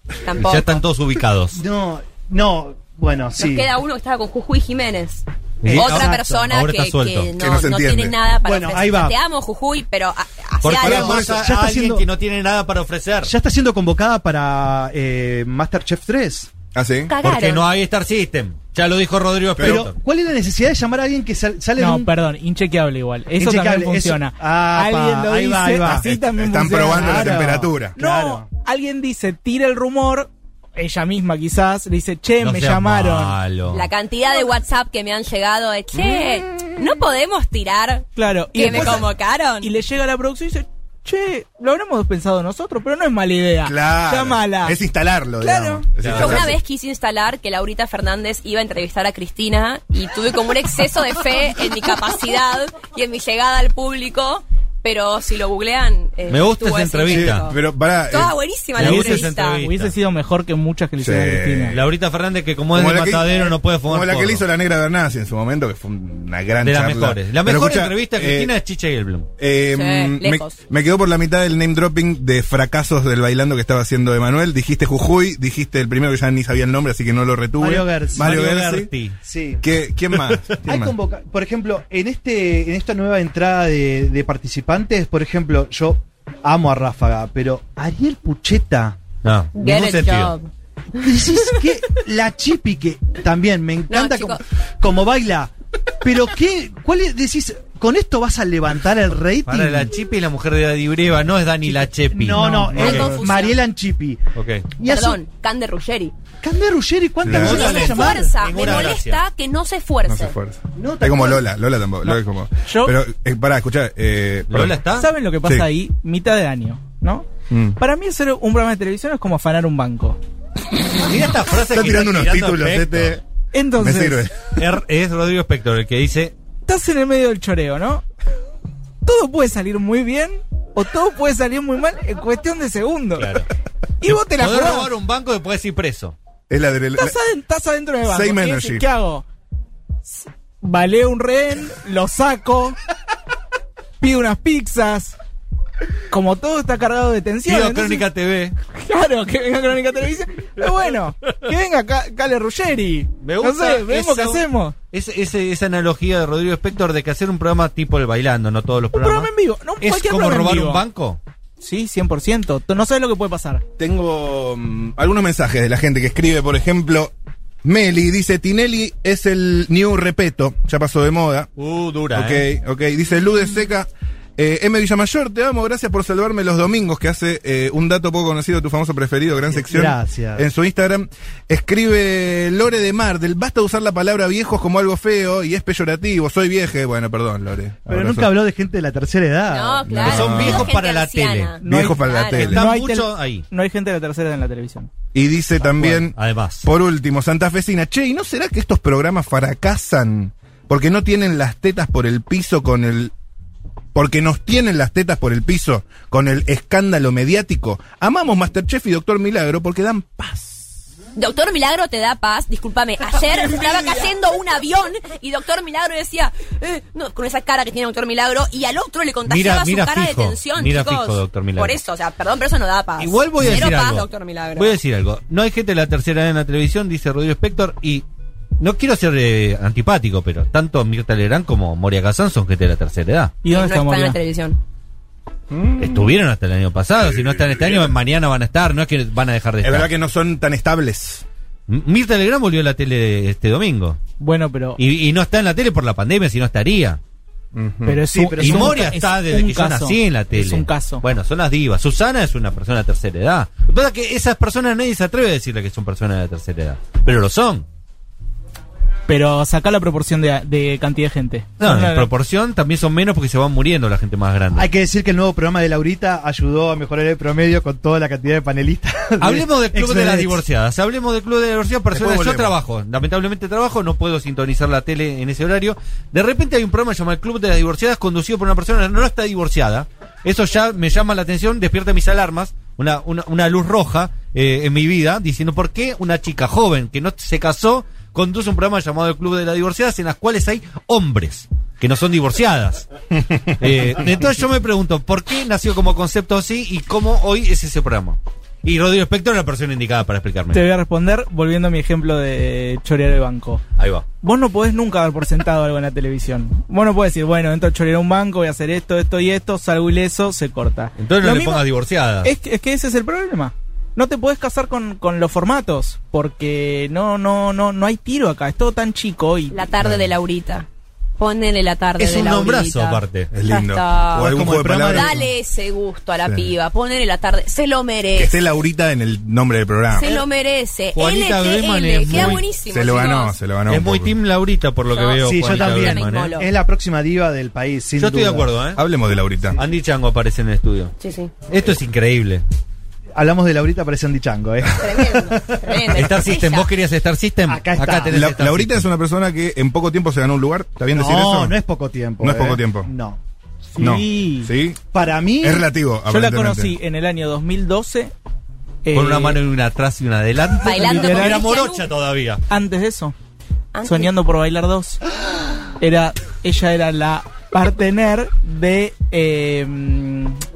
Tampoco. Ya están todos ubicados. No, no, bueno, Nos sí. queda uno que estaba con Jujuy Jiménez. Sí, Otra ahora- persona ahora que, está suelto. que no, Que no se no entiende. tiene nada para Bueno, ofrecer. ahí va. Te amo, Jujuy, pero ha- hace Porque algo. ahora más Ya a, está a alguien siendo- que no tiene nada para ofrecer. Ya está siendo convocada para eh, Masterchef 3. Ah, sí. Cagaron. Porque no hay Star System. Ya lo dijo Rodrigo Pero, Espector. ¿cuál es la necesidad de llamar a alguien que sal- sale de No, un... perdón, inchequeable igual. Eso Inchequeable, también funciona. eso- Ah, alguien pa, lo ahí dice, va, ahí va. así Est- también Están funciona. probando la Claro. temperatura. No, Claro. alguien dice, tira el rumor, ella misma quizás, le dice, eh, che, No me seas llamaron. malo. La cantidad de WhatsApp que me han llegado de che, Mm. no podemos tirar Claro. que me después- convocaron. y le llega la producción y dice, che, lo habremos pensado nosotros, pero no es mala idea. Claro. Llámala. Es instalarlo. Claro. digamos. Es Yo instalarlo. una vez quise instalar que Laurita Fernández iba a entrevistar a Cristina y tuve como un exceso de fe en mi capacidad y en mi llegada al público, pero si lo googlean, eh, Me gusta estuvo esa ese entrevista. chico. Pero pará. eh, Estaba buenísima me la gusta esa entrevista. entrevista. Hubiese sido mejor que muchas que le hicieron a Sí. Cristina. Laurita Fernández, que como es de la que- eh, matadero, no puede fumar Como la que porro. le hizo la negra Bernasi en su momento, que fue una gran De las charla. mejores. La Pero mejor escucha, entrevista eh, que Cristina es Chicha Gelblum. Eh, Sí, mm, me, lejos. me quedó por la mitad el name dropping de fracasos del bailando que estaba haciendo Emanuel. Dijiste Jujuy, dijiste el primero que ya ni sabía el nombre, así que no lo retuve. Mario Gersi. Mario Mario Gersi. Gerti. Sí. ¿Qué- ¿Quién más? ¿Quién Hay más? convoca- por ejemplo, en este, en esta nueva entrada de, de participantes, por ejemplo, yo amo a Ráfaga, pero Ariel Pucheta, No, Get ningún a sentido. job. decís que la chipi que también me encanta No, como, chicos. como baila, pero qué, ¿cuál es- decís? Con esto vas a levantar el rating. Para la Chipi y la mujer de Daddy Breva, no es Dani la Chepi. no, no, No, es no. confusión. Mariela Anchipi. Ok. Y a su- Perdón, Cande Ruggeri. Cande Ruggeri, La- ¿cuántas veces No la se vas a llamar? esfuerza, me Ninguna molesta gracia. que no se No esfuerce. se fuerza. No, es tal como cual. Lola, Lola tampoco. Lola es como. Yo- Pero, eh, pará, escuchá. Eh, perdón. ¿Lola está? ¿Saben lo que pasa Sí. ahí? Mitad de año, ¿no? Mm. Para mí hacer un programa de televisión es como afanar un banco. Mira esta frase Está que tirando unos títulos, Spector. este. Me Entonces, sirve. Er- Es Rodrigo Spector el que dice, estás en el medio del choreo, ¿no? Todo puede salir muy bien o todo puede salir muy mal en cuestión de segundos. Claro. Y vos te la podés jugás. robar un banco y podés ir preso. Es la de. la- Estás, aden- estás adentro del banco. Same ¿Qué, energy. ¿Qué hago? S- Baleo un rehén, lo saco, pido unas pizzas. Como todo está cargado de tensión. Sigo a entonces- Crónica TV. Claro, que venga Crónica Televisión. Pero bueno, que venga Ca- Cale Ruggeri. Me gusta no sé, vemos eso. qué hacemos. Ese- ese- esa analogía de Rodrigo Spector de que hacer un programa tipo el bailando, no todos los Un programas. programa en vivo. No, ¿Es cualquier como programa en robar vivo. un banco? Sí, 100%. Tú No sabes lo que puede pasar. Tengo mm, algunos mensajes de la gente que escribe, por ejemplo, Meli dice, Tinelli es el new repeto, ya pasó de moda. Uh, dura. Ok, ¿eh? ok, dice Lude Seca. Eh, M. Villamayor, te amo, gracias por salvarme los domingos, que hace eh, un dato poco conocido, tu famoso preferido, gran sección. Eh, Gracias. En su Instagram. Escribe Lore de Mar, del basta usar la palabra viejos como algo feo y es peyorativo, soy vieje. Bueno, perdón, Lore. Pero Abrazo. nunca habló de gente de la tercera edad. No, claro. Que son no, Ah, viejos gente para la anciana. tele. No Viejos hay- para la claro. tele. Está hay mucho tele- ahí. No hay gente de la tercera edad en la televisión. Y dice también, Además. por último, Santa Fecina, che, ¿y no será que estos programas fracasan porque no tienen las tetas por el piso con el... Porque nos tienen las tetas por el piso con el escándalo mediático. Amamos Masterchef y Doctor Milagro porque dan paz. Doctor Milagro te da paz, discúlpame. Ayer estaba cayendo un avión y Doctor Milagro decía, eh, no, con esa cara que tiene Doctor Milagro, y al otro le contagiaba Mira- mira su cara fijo, de tensión. mira chicos. fijo, Dr. Milagro. Por eso, o sea, perdón, pero eso no da paz. Igual voy a Cero decir paz, algo. Doctor Milagro. Voy a decir algo. No hay gente de la tercera edad en la televisión, dice Rodrigo Spector, y no quiero ser eh, antipático, pero tanto Mirta Legrand como Moria Kazan son gente de la tercera edad. ¿Y no dónde está está en la Moria? televisión. Estuvieron hasta el año pasado, si no están este año, mañana van a estar, no es que van a dejar de Es estar. verdad que no son tan estables. M- Mirta Legrand volvió a la tele este domingo. Bueno, pero, Y, y no está en la tele por la pandemia, si no estaría. pero es Sí, un- pero es y un- Moria es está desde un que yo caso. nací en la tele. Es un caso. Bueno, son las divas. Susana es una persona de tercera edad. Lo que pasa es que esas personas nadie se atreve a decirle que son personas de la tercera edad. Pero lo son. Pero saca la proporción de, de cantidad de gente. No, Son en la- proporción también son menos porque se van muriendo la gente más grande. Hay que decir que el nuevo programa de Laurita ayudó a mejorar el promedio con toda la cantidad de panelistas. Hablemos del Club de las Ex-vedettes. Divorciadas. Hablemos del Club de las Divorciadas. Personas, Después yo volvemos. trabajo, lamentablemente trabajo, no puedo sintonizar la tele en ese horario. De repente hay un programa llamado el Club de las Divorciadas conducido por una persona que no está divorciada. Eso ya me llama la atención, despierta mis alarmas, una, una, una luz roja eh, en mi vida, diciendo por qué una chica joven que no se casó conduce un programa llamado el Club de las Divorciadas en las cuales hay hombres que no son divorciadas. Eh, entonces yo me pregunto, ¿por qué nació como concepto así y cómo hoy es ese programa? Y Rodrigo Espectro es la persona indicada para explicarme. Te voy a responder volviendo a mi ejemplo de chorear el banco. Ahí va. Vos no podés nunca dar por sentado algo en la televisión. Vos no podés decir, bueno, entro a chorear un banco, voy a hacer esto, esto y esto, salgo ileso, se corta. Entonces no Lo le mismo- pongas divorciada. Es que, es que ese es el problema. No te podés casar con, con los formatos, porque no, no, no, no hay tiro acá, es todo tan chico y La tarde de Laurita. Ponele la tarde Es de un Laurita. nombrazo aparte. Es lindo. Ya está. O algún Como juego el de programa palabras. Dale ese gusto a la Sí. piba. Ponele la tarde. Se lo Que merece. esté Laurita en el nombre del programa. Se lo merece. Juanita Beeman LTL. es Queda muy- buenísimo. Se lo ganó, chicos. se lo ganó. es un muy poco. Team Laurita por lo que Yo- veo. Sí, yo Juanita también. Bergman, ¿eh? Ignoró. Es la próxima diva del país. sin Yo estoy de duda. acuerdo, ¿eh? Hablemos de Laurita. Andy Chango aparece en el estudio. Sí, sí. Esto es increíble. Hablamos de Laurita, parece Andy Chango, ¿eh? Tremendo. tremendo. Star System, Ella. ¿vos querías Star System? Acá está. tenés La- Star Laurita es System. una persona que en poco tiempo se ganó un lugar. ¿Está bien decir eso? No, no es poco tiempo. No es ¿eh? poco tiempo. No. No. Sí. ¿Sí? Para mí, Es relativo. Yo la aparentemente. conocí en el año 2012. eh, Con una mano en una atrás y una adelante. Bailando Literal. con Era Cristian morocha Hugo. todavía. eh, Antes de eso, Antes- soñando por bailar dos. Era, ella era la partener de. eh, mm,